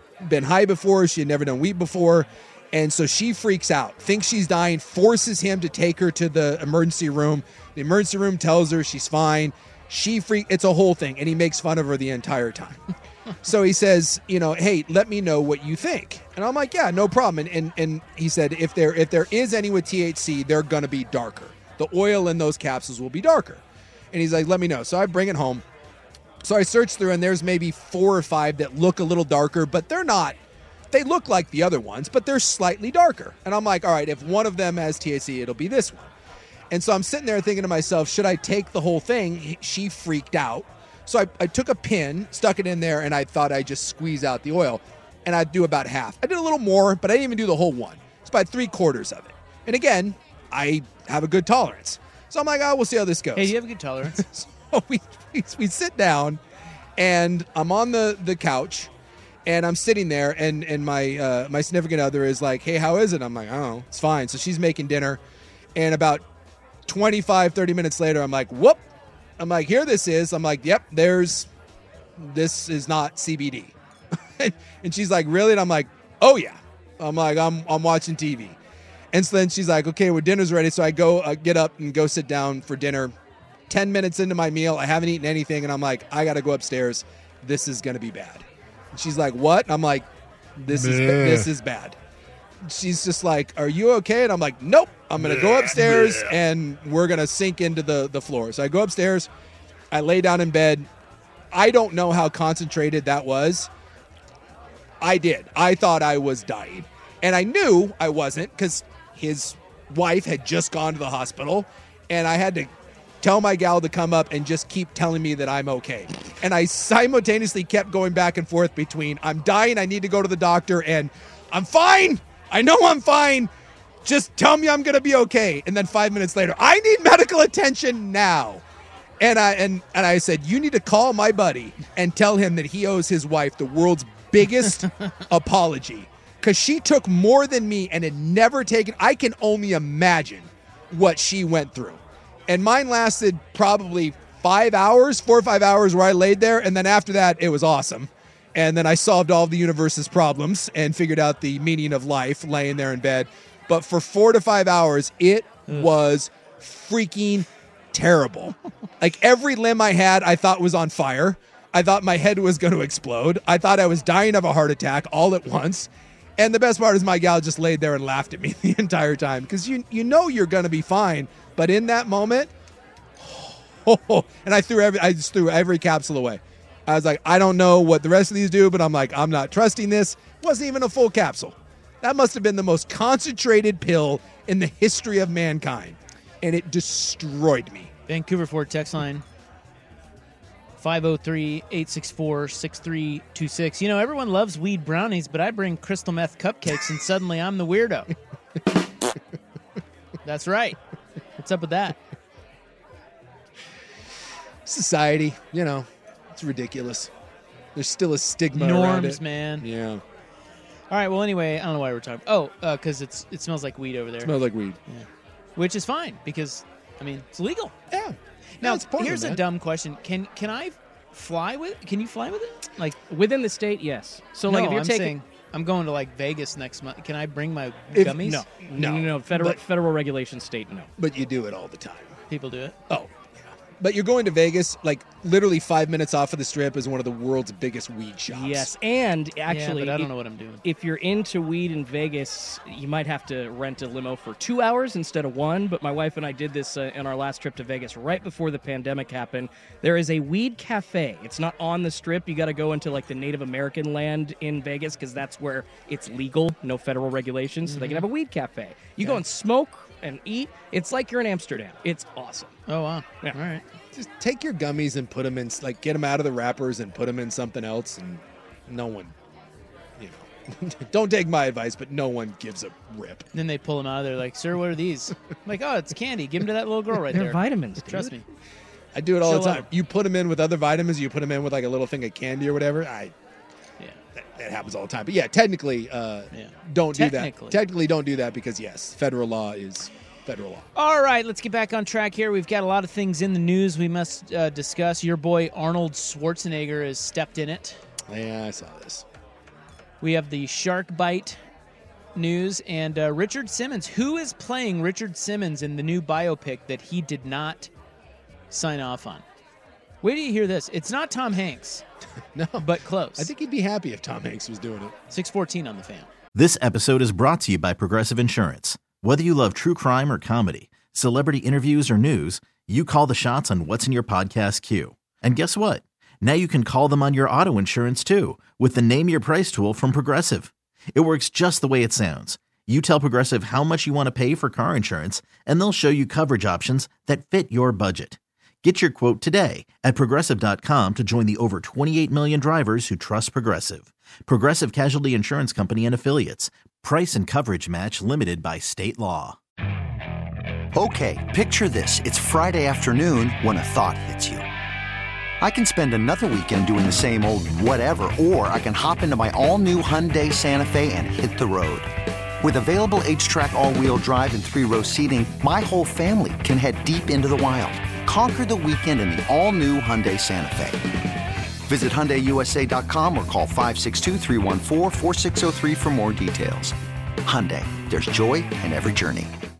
been high before she had never done weed before and so she freaks out thinks she's dying forces him to take her to the emergency room the emergency room tells her she's fine she freak it's a whole thing and he makes fun of her the entire time so he says, you know, hey, let me know what you think. And I'm like, yeah, no problem. And and, and he said, if there if there is any with THC, they're gonna be darker. The oil in those capsules will be darker. And he's like, let me know. So I bring it home. So I search through, and there's maybe four or five that look a little darker, but they're not. They look like the other ones, but they're slightly darker. And I'm like, all right, if one of them has THC, it'll be this one. And so I'm sitting there thinking to myself, should I take the whole thing? He- She freaked out. So I, I took a pin, stuck it in there, and I thought I'd just squeeze out the oil. And I'd do about half. I did a little more, but I didn't even do the whole one. It's about three quarters of it. And again, I have a good tolerance. So I'm like, oh, we'll see how this goes. hey, do you have a good tolerance? So we, we, we sit down and I'm on the, the couch and I'm sitting there and, and my, uh, my significant other is like, Hey, how is it? I'm like, Oh, it's fine. So she's making dinner. And about 25, 30 minutes later, I'm like, whoop. I'm like, here this is. I'm like, yep, there's, this is not CBD. and she's like, really? And I'm like, oh yeah. I'm like, I'm, I'm watching TV. And so then she's like, okay, well, dinner's ready. So I go uh, get up and go sit down for dinner. 10 minutes into my meal, I haven't eaten anything. And I'm like, I got to go upstairs. This is going to be bad. And she's like, what? And I'm like, this is, Bleh. this is bad. She's just like, are you okay? And I'm like, nope. I'm going to go Bleh, upstairs bleh. and we're going to sink into the, the floor. So I go upstairs. I lay down in bed. I don't know how concentrated that was. I did. I thought I was dying. And I knew I wasn't because his wife had just gone to the hospital. And I had to tell my gal to come up and just keep telling me that I'm okay. And I simultaneously kept going back and forth between I'm dying, I need to go to the doctor, and I'm fine. I know I'm fine. Just tell me I'm going to be okay. And then five minutes later, I need medical attention now. And I and and I said, you need to call my buddy and tell him that he owes his wife the world's biggest apology because she took more than me and had never taken. I can only imagine what she went through, and mine lasted probably five hours, four or five hours, where I laid there, and then after that, it was awesome. And then I solved all of the universe's problems and figured out the meaning of life laying there in bed. But for four to five hours, it was freaking terrible. like every limb I had, I thought was on fire. I thought my head was going to explode. I thought I was dying of a heart attack all at once. And the best part is my gal just laid there and laughed at me the entire time because you you know you're going to be fine, but in that moment, and I threw every I just threw every capsule away. I was like, I don't know what the rest of these do, but I'm like, I'm not trusting this. Wasn't even a full capsule. That must have been the most concentrated pill in the history of mankind, and it destroyed me. Vancouver Ford text line 503-864-6326. You know, everyone loves weed brownies, but I bring crystal meth cupcakes and suddenly I'm the weirdo. That's right. What's up with that? Society, you know, it's ridiculous. There's still a stigma around Norms, it. man. Yeah, All right, well anyway, I don't know why we're talking. Oh, uh, cuz it's it smells like weed over there. smells like weed. Which is fine because I mean, it's legal. Yeah. Now, it's Portland, here's a man. dumb question. Can can I fly with Can you fly with it? Like within the state, yes. So No, like if you're I'm taking saying- I'm going to like Vegas next month. Can I bring my If- gummies? no. No. No, no, no. Federal- federal regulation state no. But you do it all the time. People do it. Oh, yeah. But you're going to Vegas, like literally five minutes off of the strip is one of the world's biggest weed shops. Yes, and actually, but I don't if- know what I'm doing. If you're into weed in Vegas, you might have to rent a limo for two hours instead of one. But my wife and I did this uh, in our last trip to Vegas, right before the pandemic happened. There is a weed cafe. It's not on the strip. You got to go into like the Native American land in Vegas because that's where it's legal, no federal regulations. So they can Mm-hmm. have a weed cafe. You go and smoke and eat. It's like you're in Amsterdam. It's awesome. Oh wow! All right. Just take your gummies and put them in, like, get them out of the wrappers and put them in something else, and no one, you know, don't take my advice, but no one gives a rip. Then they pull them out. They're like, "Sir, what are these?" I'm like, "Oh, it's candy. Give them to that little girl right They're there." vitamins, Trust dude. me. I do it all the She'll time. You put them in with other vitamins. You put them in with like a little thing of candy or whatever. I, yeah, that, that happens all the time. But yeah, technically, uh, don't do Technically. that. Technically, don't do that because yes, federal law is federal law. All right, let's get back on track here. We've got a lot of things in the news we must uh, discuss. Your boy Arnold Schwarzenegger has stepped in it. Yeah, I saw this. We have the shark bite news and uh, Richard Simmons. Who is playing Richard Simmons in the new biopic that he did not sign off on? Wait till you hear this. It's not Tom Hanks. no, but close. I think he'd be happy if Tom Hanks was doing it. Six fourteen on the fan. This episode is brought to you by Progressive Insurance. Whether you love true crime or comedy, celebrity interviews or news, you call the shots on what's in your podcast queue. And guess what? Now you can call them on your auto insurance too with the Name Your Price tool from Progressive. It works just the way it sounds. You tell Progressive how much you want to pay for car insurance, and they'll show you coverage options that fit your budget. Get your quote today at progressive.com to join the over 28 million drivers who trust Progressive. Progressive Casualty Insurance Company and Affiliates. Price and coverage match limited by state law. Okay, picture this. It's Friday afternoon when a thought hits you. I can spend another weekend doing the same old whatever, or I can hop into my all new Hyundai Santa Fe and hit the road. With available H track, all wheel drive, and three row seating, my whole family can head deep into the wild. Conquer the weekend in the all new Hyundai Santa Fe. Visit HyundaiUSA.com or call 562-314-4603 for more details. Hyundai, there's joy in every journey.